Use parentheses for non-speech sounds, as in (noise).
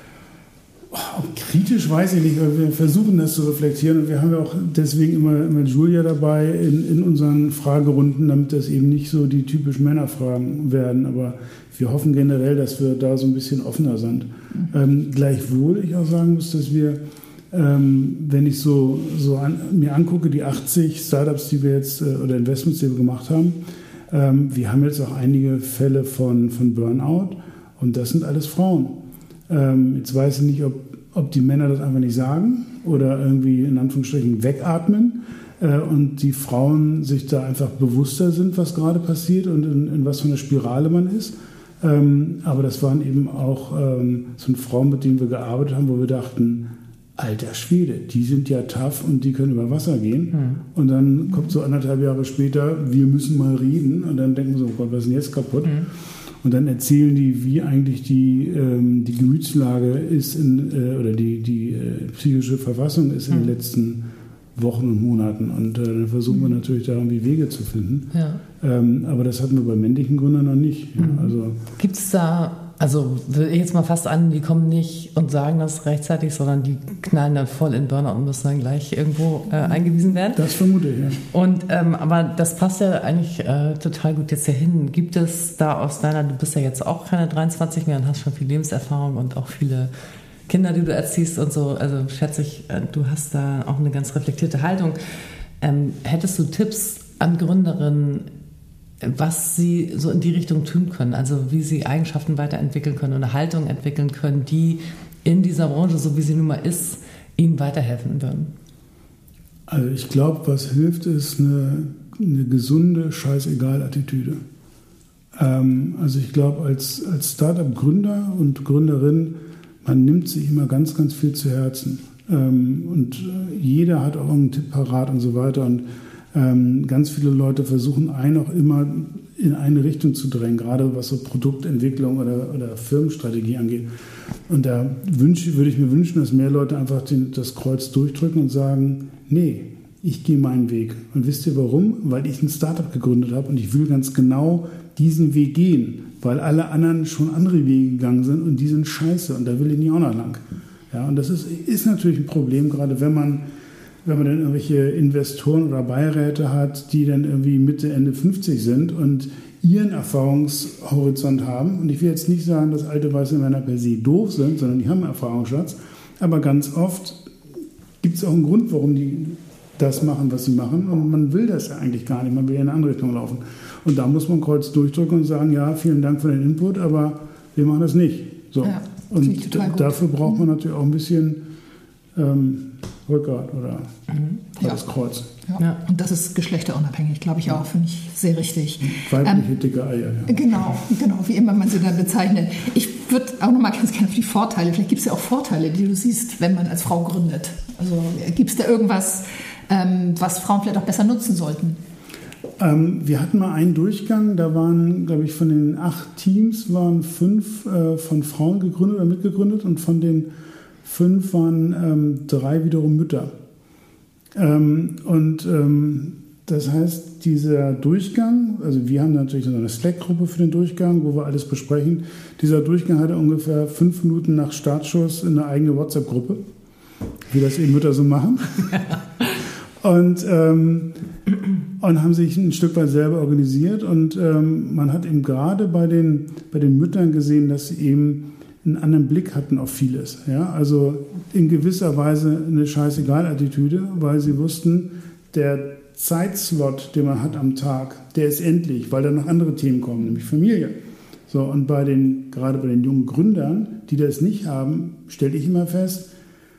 Kritisch weiß ich nicht, aber wir versuchen das zu reflektieren und wir haben ja auch deswegen immer, immer Julia dabei in, in unseren Fragerunden, damit das eben nicht so die typischen Männerfragen werden. Aber wir hoffen generell, dass wir da so ein bisschen offener sind. Ähm, gleichwohl ich auch sagen muss, dass wir, ähm, wenn ich so, so an, mir angucke, die 80 Startups, die wir jetzt äh, oder Investments, die wir gemacht haben, Ähm, wir haben jetzt auch einige Fälle von, von Burnout und das sind alles Frauen. Ähm, jetzt weiß ich nicht, ob, ob die Männer das einfach nicht sagen oder irgendwie in Anführungsstrichen wegatmen äh, und die Frauen sich da einfach bewusster sind, was gerade passiert und in, in was für einer Spirale man ist. Ähm, aber das waren eben auch ähm, so Frauen, mit denen wir gearbeitet haben, wo wir dachten, alter Schwede, die sind ja tough und die können über Wasser gehen. Mhm. Und dann kommt so anderthalb Jahre später, wir müssen mal reden. Und dann denken wir so, oh Gott, was ist denn jetzt kaputt? Mhm. Und dann erzählen die, wie eigentlich die, ähm, die Gemütslage ist in, äh, oder die, die äh, psychische Verfassung ist in den mhm. letzten Wochen und Monaten. Und äh, dann versuchen wir mhm. natürlich da irgendwie Wege zu finden. Ja. Ähm, aber das hatten wir bei männlichen Gründern noch nicht. Ja, mhm. also Gibt es da also will ich jetzt mal fast an, die kommen nicht und sagen das rechtzeitig, sondern die knallen dann voll in Burnout und müssen dann gleich irgendwo äh, eingewiesen werden. Das vermute ich, ja. Und, ähm, aber das passt ja eigentlich äh, total gut jetzt hier hin. Gibt es da aus deiner, du bist ja jetzt auch keine 23 mehr und hast schon viel Lebenserfahrung und auch viele Kinder, die du erziehst und so, also schätze ich, äh, du hast da auch eine ganz reflektierte Haltung. Ähm, hättest du Tipps an Gründerinnen, was sie so in die Richtung tun können, also wie sie Eigenschaften weiterentwickeln können oder Haltung entwickeln können, die in dieser Branche, so wie sie nun mal ist, ihnen weiterhelfen würden? Also ich glaube, was hilft, ist eine, eine gesunde Scheißegal-Attitüde. Ähm, also ich glaube, als, als Startup-Gründer und Gründerin, man nimmt sich immer ganz, ganz viel zu Herzen. Ähm, und äh, jeder hat auch einen Tipp parat und so weiter. Und ähm, ganz viele Leute versuchen einen auch immer in eine Richtung zu drängen, gerade was so Produktentwicklung oder, oder Firmenstrategie angeht. Und da wünsche, würde ich mir wünschen, dass mehr Leute einfach den, das Kreuz durchdrücken und sagen, nee, ich gehe meinen Weg. Und wisst ihr warum? Weil ich ein Startup gegründet habe und ich will ganz genau diesen Weg gehen, weil alle anderen schon andere Wege gegangen sind und die sind scheiße und da will ich nicht auch noch lang. Ja, und das ist, ist natürlich ein Problem, gerade wenn man wenn man dann irgendwelche Investoren oder Beiräte hat, die dann irgendwie Mitte, Ende 50 sind und ihren Erfahrungshorizont haben. Und ich will jetzt nicht sagen, dass alte weiße Männer per se doof sind, sondern die haben einen Erfahrungsschatz. Aber ganz oft gibt es auch einen Grund, warum die das machen, was sie machen. Und man will das ja eigentlich gar nicht. Man will ja in eine andere Richtung laufen. Und da muss man kreuz durchdrücken und sagen, ja, vielen Dank für den Input, aber wir machen das nicht. So. Ja, und dafür braucht man natürlich auch ein bisschen ähm, Rückgrat oder mhm. das ja. Kreuz. Ja. ja. Und das ist geschlechterunabhängig, glaube ich auch, finde ich sehr richtig. Weibliche ähm, dicke Eier. Ja. Genau, genau, wie immer man sie dann bezeichnet. Ich würde auch noch mal ganz gerne auf die Vorteile, vielleicht gibt es ja auch Vorteile, die du siehst, wenn man als Frau gründet. Also gibt es da irgendwas, was Frauen vielleicht auch besser nutzen sollten? Ähm, wir hatten mal einen Durchgang, da waren, glaube ich, von den acht Teams waren fünf äh, von Frauen gegründet oder mitgegründet und von den fünf waren ähm, drei wiederum Mütter. Ähm, und ähm, das heißt, dieser Durchgang, also wir haben natürlich so eine Slack-Gruppe für den Durchgang, wo wir alles besprechen. Dieser Durchgang hatte ungefähr fünf Minuten nach Startschuss eine eigene WhatsApp-Gruppe, wie das eben Mütter so machen. (laughs) und, ähm, und haben sich ein Stück weit selber organisiert. Und ähm, man hat eben gerade bei den, bei den Müttern gesehen, dass sie eben einen anderen Blick hatten auf vieles. Ja? Also in gewisser Weise eine Scheißegal-Attitüde, weil sie wussten, der Zeitslot, den man hat am Tag, der ist endlich, weil dann noch andere Themen kommen, nämlich Familie. So, und bei den, gerade bei den jungen Gründern, die das nicht haben, stelle ich immer fest,